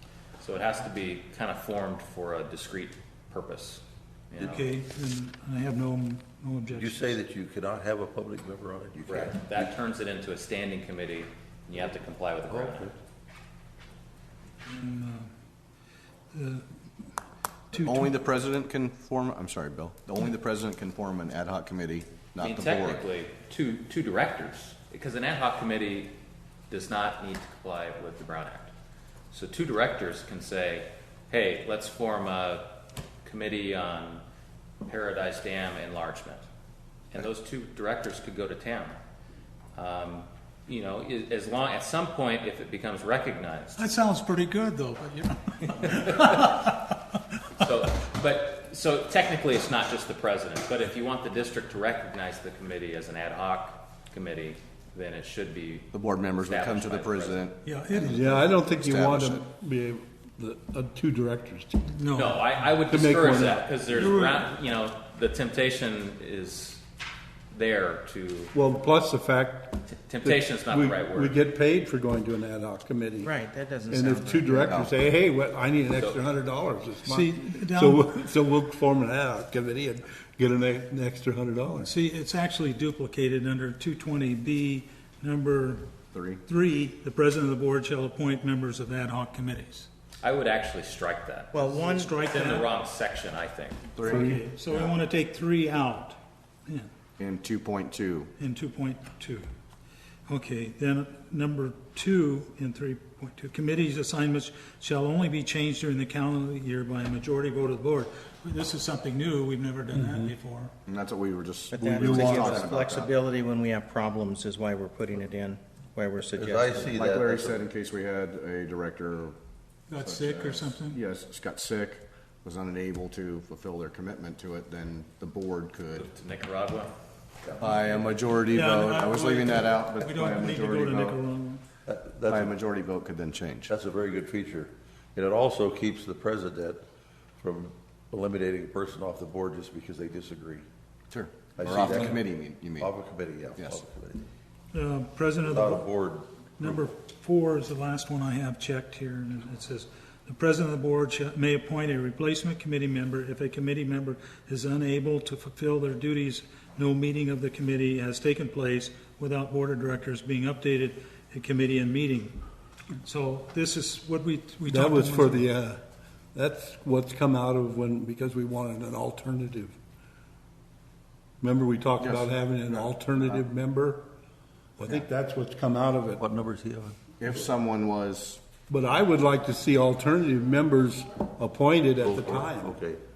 So it has to be kind of formed for a discrete purpose, you know? Okay, then I have no, no Did you objection. say that you cannot have a public member on it? You Right, can't? that turns it into a standing committee, and you have to comply with the Brown Okay. Act. Two Only tw- the president can form, I'm sorry, Bill, only the president can form an ad hoc committee, I not mean, the board. technically, two, two directors, because an ad hoc committee does not need to comply with the Brown Act. So two directors can say, hey, let's form a committee on Paradise Dam enlargement. And those two directors could go to town. Um, You know, i- as long, at some point, if it becomes recognized, That sounds pretty good, though, but you know, So, but, so technically, it's not just the president, but if you want the district to recognize the committee as an ad hoc committee, then it should be, The board members would come to the Established by the president. yeah, it is, Yeah, I don't think you want to Establish be, able- the, uh, two directors. no, no. I, I would To make discourage one that, up. because there's, round- you know, the temptation is there to, Well, plus the fact. that temptation's not the we- right We word. get paid for going to an ad hoc committee. Right, that doesn't And if sound two right. directors say, hey, what, I need an extra hundred dollars this See, month. down- So, we'll- so we'll form an ad hoc committee and get an, e- an extra hundred dollars. See, it's actually duplicated under 220B, number Three. three, the president of the board shall appoint members of ad hoc committees. I would actually strike that. Well, one, Strike It's in the that. wrong section, I think. Okay, so we want to take three out yeah, And two point two, in 2.2. Okay, then number two in 3.2, committees assignments shall only be changed during the calendar year by a majority vote of the board. This is something new, we've never done that Mm-hmm. before. and that's what we were just. but we that were is to just give talking us about that. flexibility when we have problems is why we're putting it in, why we're As I suggesting. see Like that, Larry that's said, a- in case we had a director, Got sick or something? yes, got sick, was unable to fulfill their commitment to it, then the board could, To Nicaragua, by a majority vote, I was leaving that out, but We by a don't need to go majority to vote, Nicaragua. that- by a that's, a- majority vote could then change. that's a very good feature. And it also keeps the president from eliminating a person off the board just because they disagree. Sure. I Or see off the that. committee, mean- you mean. Off a committee, yeah. off Yes. a committee. Uh, President of the Not a board. board. Number four is the last one I have checked here, and it says, "The president of the board shall- may appoint a replacement committee member if a committee member is unable to fulfill their duties. No meeting of the committee has taken place without board of directors being updated at committee and meeting." So this is what we, we talked. That was about. for the, uh, that's what's come out of when, because we wanted an alternative. Remember, we talked about having an alternative member? I think that's what's come out of it. What number is he on? If someone was But I would like to see alternative members appointed at the time, Oh, Okay.